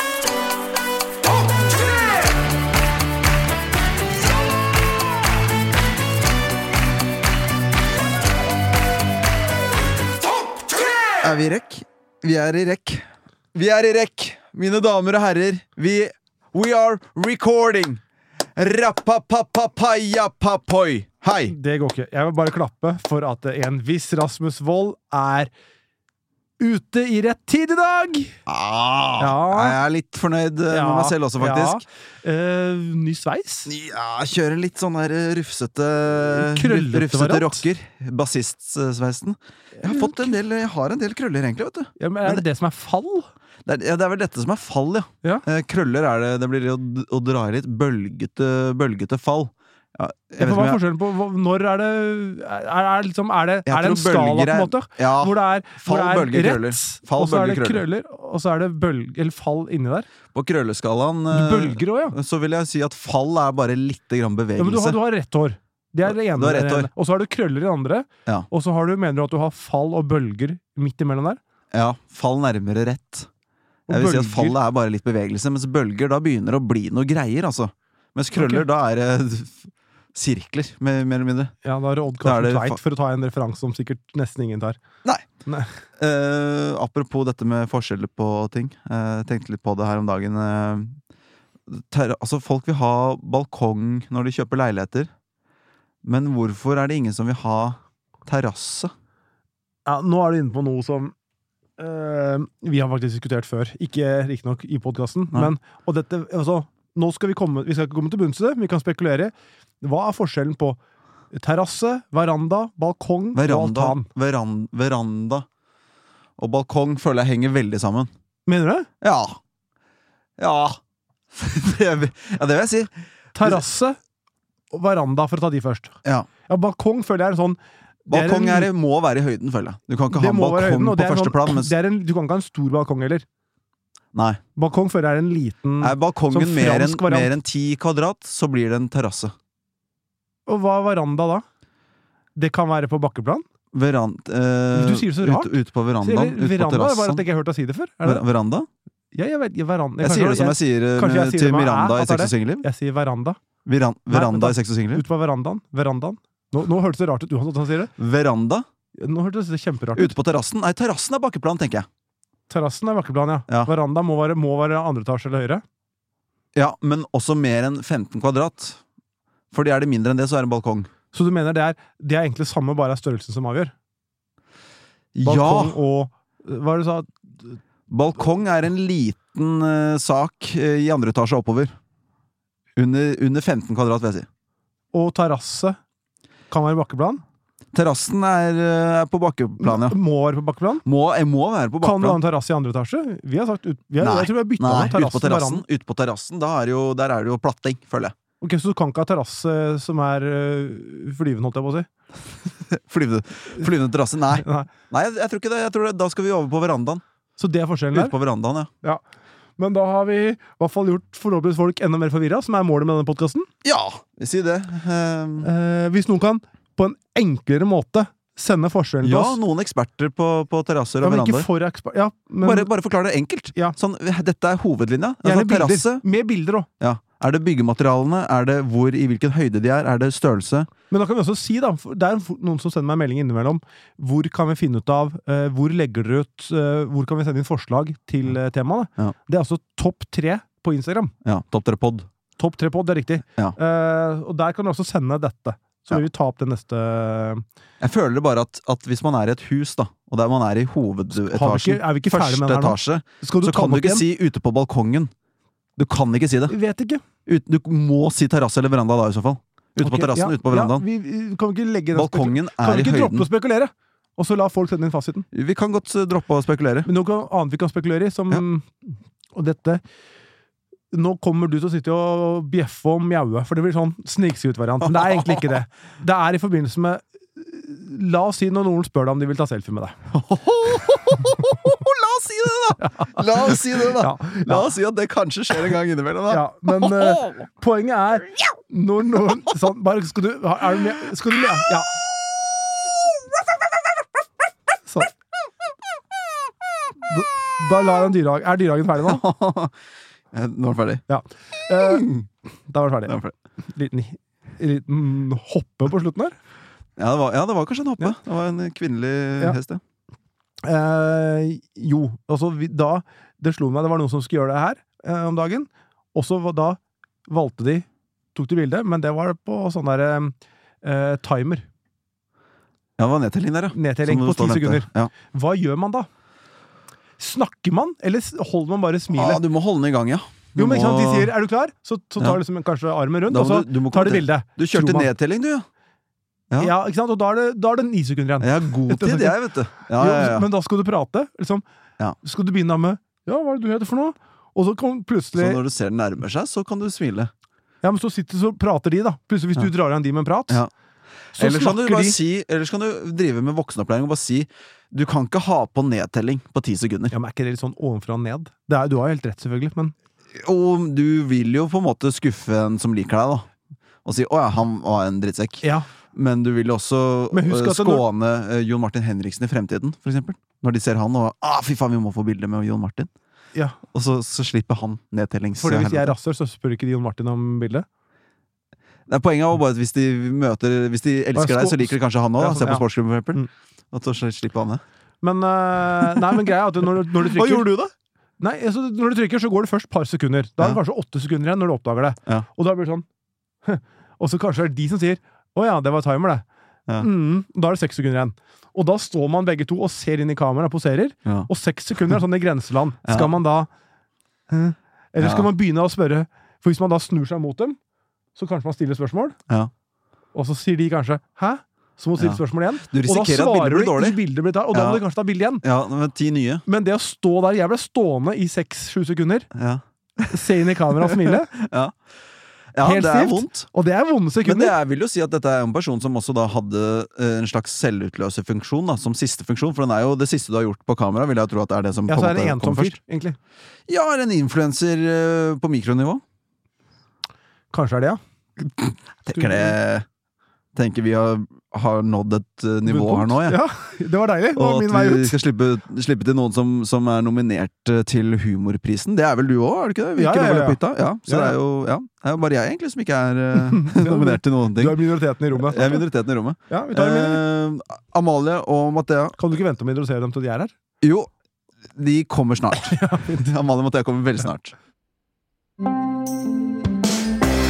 Er vi i rekk? Vi er i rekk. Vi er i rekk, mine damer og herrer. Vi We are recording! Rappapapapapapapoi. Hei! Det går ikke. Jeg vil bare klappe for at en viss Rasmus Wold er ute i rett tid i dag! Ah, Ja. Jeg er litt fornøyd eh, med meg selv også, faktisk. Ja. Eh, ny sveis. Ja, Kjører litt sånn der eh, rufsete Krøllete Rufsete variant. rocker. Bassistsveisen. Jeg har fått en del Jeg har en del krøller, egentlig. vet du Ja, men er det det som er fall? Det er, ja, det er vel dette som er fall, ja. Ja. Eh, Krøller er det Det blir å, å dra i litt bølgete, bølgete fall. Ja, jeg vet ikke om For Hva er jeg- forskjellen på hva- når er det Er, er, liksom, er, det, Jeg er det en tror skala, på bølger en er- måte? Ja, Hvor det er, Fall, hvor det bølger, er krøller. rett, Fall, og så er det bølger, krøller. krøller, og så er det bølg, eller fall inni der. På krølleskalaen Du eh, bølger òg, ja. så vil jeg si at fall er bare litt grann ja men du, har, bevegelse. du har rett hår. Det er det ene. Du har rett det ene. hår. Og så har du krøller i det andre. Ja. Og så har du, mener du at du har fall og bølger midt imellom der? Ja, fall nærmere rett. Og Jeg vil si at bølger. fall er bare litt bevegelse, mens bølger da begynner å bli noe greier, altså. Mens krøller, Ok. da er det f- sirkler, mer mer eller mindre. Ja, da er det Odd Da er det Karsten fa- Tveit, for å ta en referanse som sikkert nesten ingen tar. Eh, apropos dette med forskjeller på ting. Eh, tenkte litt på det her om dagen. Eh, ter altså, folk vil ha balkong når de kjøper leiligheter. Men hvorfor er det ingen som vil ha terrasse? Ja, nå er du inne på noe som eh, vi har faktisk diskutert før. Ikke riktignok i podkasten, Nei. men og dette, altså, nå skal vi, komme, vi skal ikke komme til bunns i det, men vi kan spekulere. Hva er forskjellen på terrasse, veranda, balkong og Veranda, altan? veran, veranda og balkong føler jeg henger veldig sammen. Mener du det? Ja. Ja. det, vil- ja, det vil jeg si. Terrasse og veranda, for å ta de først. Ja. Ja, balkong føler jeg er en sånn det en- Balkong er, må være i høyden, føler jeg. Du kan ikke det ha en må være balkong høyden, og det på er en første sånn- plan. Mens, det er en, du kan ikke ha en stor balkong heller. nei. Balkong føler jeg er en liten Er balkongen Mm. Som mer enn fransk variant. mer enn ti kvadrat, så blir det en terrasse. Og hva er veranda da? Det kan være på bakkeplan? Veran- eh, Du sier det så rart. Ute ut på verandaen. Eller Ut på veranda? Bare at terrassen. jeg ikke har hørt deg si det før? Er Ver det? veranda? Ja, jeg vet, ja, veranda. Jeg Kanskje sier det som jeg sier, eh, kanskje jeg med- sier til det med Miranda æ, i at det er Sex og singelliv. Jeg sier veranda. Veran veranda Nei, i Sex og singelliv. Ute på verandaen. Verandaen. Nå, nå hørtes det rart ut, Johan, at han sier det. Veranda? Nå hørtes det kjemperart ut. Ute på terrassen? Nei, terrassen er bakkeplan, tenker jeg. Terrassen er bakkeplan, ja. Ja. Veranda må være, må være andre etasje eller høyere. Ja, men også mer enn 15 kvadrat. Fordi er det mindre enn det, så er det en balkong. Så du mener det er, det er egentlig samme, bare er størrelsen som avgjør? Balkong Ja! og Hva er det du sa? Balkong er en liten eh, sak eh, i andre etasje oppover. Under, under 15 kvadrat, vil jeg si. Og terrasse kan være bakkeplan? Terrassen er, eh, er på bakkeplan, ja. Må være på bakkeplan? Må, jeg må være på Kan du ha bakkeplan. en terrasse i andre etasje? Vi har sagt ut, vi har, Nei. Jeg tror vi har bytta Nei, med ute på terrassen. til terrassen. veranda. Ut på terrassen da er det jo, der er det jo platting, føler jeg. Ok, Så du kan ikke ha terrasse som er øh, flyvende, holdt jeg på å si? Flyvende, flyvende terrasse. Nei, Nei. Nei jeg, jeg tror ikke det. Jeg tror det. Da skal vi over på verandaen. Så det er forskjellen Ute der. på verandaen, ja. Men da har vi i hvert fall gjort forhåpentligvis folk enda mer forvirra, som er målet med denne podkasten. Ja, si det. Eh, hvis noen kan på en enklere måte sende forskjellen ja, til oss noen eksperter på, på terrasser ja, og men verandaer. ikke for eksper- ja, men bare, bare forklar det enkelt. Ja. Sånn, dette er hovedlinja. gjerne Altså, terrasse. bilder. Med bilder òg. Ja. Er det byggematerialene? Er det hvor, i hvilken høyde de er? Er det størrelse? Men da kan vi også si, da, for det er jo noen som sender meg melding innimellom, hvor kan vi finne ut av, eh, hvor legger dere ut, eh, hvor kan vi sende inn forslag til eh, temaene? Ja. Det er altså topp tre på Instagram. Ja, Topp dere pod. Topp tre på, det er riktig. Ja. Eh, og der kan du også sende dette. Så Ja. vil vi ta opp det neste Jeg føler bare at, at hvis man er i et hus, da, og der man er i Har vi ikke, hovedetasjen er vi ikke ferdig Første med den her nå? etasje. Skal Så ta kan den du opp ikke igjen? si 'ute på balkongen'. Du kan ikke si det. Vet ikke. Ut, du må si terrasse eller veranda da, i så fall. Ute på Ok, terrassen, ja, ute på verandaen. Ja, vi, vi kan vi ikke legge den spekul- Balkongen Kan er vi i ikke droppe høyden. å spekulere? Og så la folk sende inn fasiten. Vi kan godt eh, droppe å spekulere. Men noe annet vi kan spekulere i, som Og dette Nå kommer du til å sitte og bjeffe og mjaue, for det blir sånn snikskryt-variant. Men det er egentlig ikke det. Det er i forbindelse med La oss si når noen spør deg om de vil ta selfie med deg. La oss si det, da! La oss si det, da! Ja, La oss si at det kanskje skjer en gang innimellom, da. ja, men eh, poenget er når noen sånn, bare, Skal du er du med? Skal du med? Ja. Sånn. Da, da lar han dyrehag- Er dyrehagen ferdig nå? Eh, Nå er den ferdig. Ja. Eh, da var den Nå er den ferdig. ferdig. Liten, liten hoppe på slutten her. Ja, det var, ja, det var kanskje en hoppe. Ja. Det var en kvinnelig Ja. hest, ja. Eh, jo, altså vi, da Det slo meg, det var noen som skulle gjøre det her eh, om dagen. Og så var- da valgte de Tok de bilde, men det var på sånn derre eh, timer. Ja, det var nedtelling der, ja. Nedtelling Som du på står ti og venter. sekunder. Ja. Hva gjør man da? Snakker man, eller s- holder man bare Ah, smilet? du må holde den i gang, ja. Du jo, men ikke sant, De må- sier 'er du klar?' Så, så tar Ja. liksom kanskje armen rundt, Da må og så du- du må tar de kommentere. bildet. Du kjørte Tror man. nedtelling, du, ja. Ja. Ja. ikke sant? Og da er, det, da er det ni sekunder igjen. Jeg har god tid, jeg, vet du. Ja, ja, Jo, ja. Men da skal du prate. Liksom. Ja. Skal du begynne med 'ja, hva er det du heter for noe?' Og så kom Så plutselig når du ser den nærmer seg, så kan du smile. Ja, men så sitter så prater de, da. Plutselig hvis Ja. du drar igjen de med en prat, Ja. så ellers, kan du snakker bare de si, ellers kan du drive med voksenopplæring og bare si du kan ikke ha på nedtelling på ti sekunder. Ja, men Er ikke det litt sånn ovenfra og ned? Det er, du har helt rett, selvfølgelig, men Og du vil jo på en måte skuffe en som liker deg, da. Og si 'å ja, han var en drittsekk'. ja. Men du vil jo også Men husk eh, at det- skåne eh, Jon Martin Henriksen i fremtiden, for eksempel. Når de ser han og ah, 'fy faen, vi må få bilde med Jon Martin'. ja. Og så, så slipper han nedtellings... Fordi hvis jeg er rasshøl, så spør ikke de Jon Martin om bildet. Nei, poenget er jo bare at hvis de møter Hvis de elsker Ja, deg, så sko- liker de kanskje han òg. Ja, sånn, Se på ja. sportsklubben, for eksempel. Mm. At så sl- slipper han det. Men eh, Nei, men greia er at når du, når du trykker du, da? Nei, altså, når du trykker, så går det først et par sekunder. Da er det Ja. kanskje åtte sekunder igjen når du oppdager det. Ja. Og da blir det sånn Og så kanskje det er de som sier 'Å ja, det var timer, det'. Ja. Mm, da er det seks sekunder igjen. Og da står man begge to og ser inn i kameraet og poserer. Ja. Og seks sekunder er sånn i grenseland. Ja. Skal man da eh, Eller skal Ja. man begynne å spørre? For hvis man da snur seg mot dem, så kanskje man stiller spørsmål, Ja. og så sier de kanskje 'hæ?' Så må du stille Ja. spørsmål igjen. Du Og da risikerer at svarer bildet du blir dårlig. ikke bildet blir der, og da Ja. må du kanskje ta bilde igjen. Ja, med ti nye. Men det å stå der Jeg ble stående i seks-sju sekunder, Ja, se inn i kameraet og smile, ja Helt det er stivt. vondt. og det er vonde Men det sekunder. er, vil jo si at dette er en person som også da hadde eh, en slags selvutløserfunksjon da, som siste funksjon. For den er jo det siste du har gjort på kamera, vil jeg tro at det er det som Ja, så på en er det måte ensom kommer fyr, først. egentlig. Ja, eller en influenser eh, på mikronivå. Kanskje er det, ja. Tenker det Tenker vi har, har nådd et eh, nivå her nå, jeg. Ja, det var deilig. Det var Og min vei at vi ut. skal slippe, slippe til noen som, som er nominert eh, til Humorprisen. Det er vel du òg, er det ikke det? Vi Ja, ikke ja, lover ja. det på hytta. Ja, så Ja, det ja. er jo ja, det er jo bare jeg egentlig som ikke er eh, nominert til noen Du ting. er minoriteten i rommet. Jeg er minoriteten i rommet. Ja, vi tar en minoritet. Eh, Amalie og Mathea Kan du ikke vente med å introdusere dem til de er her? Jo, de kommer snart. Amalie og Mathea kommer veldig snart.